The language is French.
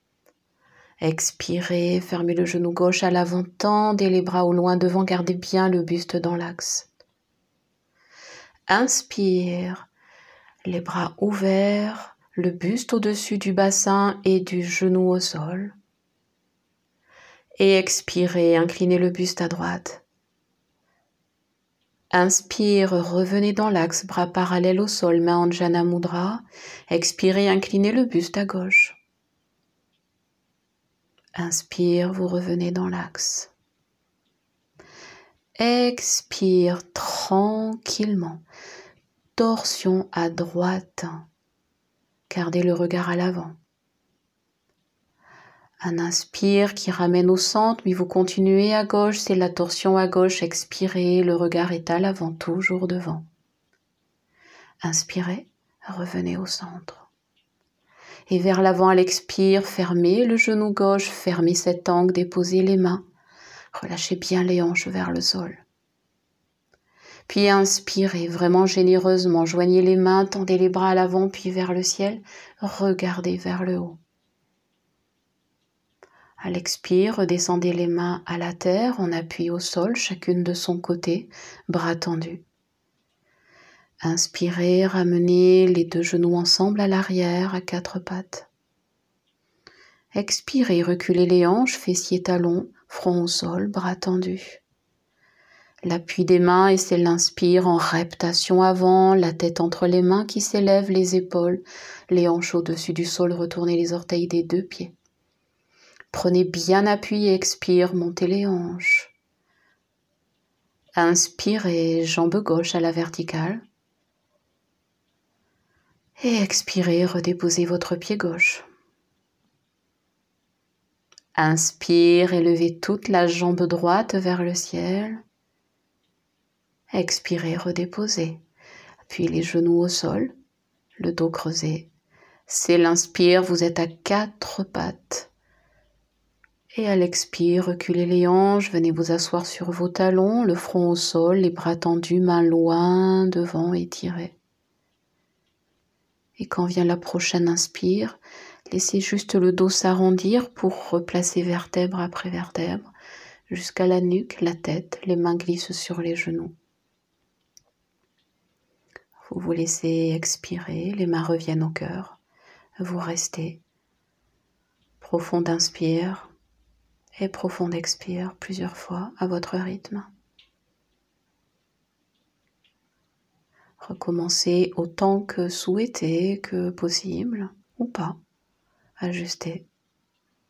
Expirez, fermez le genou gauche à l'avant, tendez les bras au loin devant, gardez bien le buste dans l'axe. Inspire, les bras ouverts, le buste au-dessus du bassin et du genou au sol. Et expirez, inclinez le buste à droite. Inspire, revenez dans l'axe, bras parallèles au sol, main en Mudra. Expirez, inclinez le buste à gauche. Inspire, vous revenez dans l'axe. Expire tranquillement. Torsion à droite. Gardez le regard à l'avant. Un inspire qui ramène au centre, puis vous continuez à gauche, c'est la torsion à gauche. Expirez, le regard est à l'avant, toujours devant. Inspirez, revenez au centre et vers l'avant à l'expire, fermez le genou gauche, fermez cet angle, déposez les mains, relâchez bien les hanches vers le sol. Puis inspirez vraiment généreusement, joignez les mains, tendez les bras à l'avant puis vers le ciel, regardez vers le haut. À l'expire, redescendez les mains à la terre, on appuie au sol, chacune de son côté, bras tendus. Inspirez, ramenez les deux genoux ensemble à l'arrière à quatre pattes. Expirez, reculez les hanches, fessiers talons, front au sol, bras tendus. L'appui des mains et c'est l'inspire en reptation avant, la tête entre les mains qui s'élèvent, les épaules, les hanches au-dessus du sol, retournez les orteils des deux pieds. Prenez bien appui et expire, montez les hanches. Inspirez, jambe gauche à la verticale. Et expirez, redéposez votre pied gauche. Inspire, élevez toute la jambe droite vers le ciel. Expirez, redéposez. Puis les genoux au sol, le dos creusé. C'est l'inspire, vous êtes à quatre pattes. Et à l'expire, reculez les hanches, venez vous asseoir sur vos talons, le front au sol, les bras tendus, mains loin devant, étirés. Et quand vient la prochaine inspire, laissez juste le dos s'arrondir pour replacer vertèbre après vertèbre jusqu'à la nuque, la tête, les mains glissent sur les genoux. Vous vous laissez expirer, les mains reviennent au cœur. Vous restez. Profond inspire et profond expire plusieurs fois à votre rythme. Recommencez autant que souhaité, que possible, ou pas. Ajustez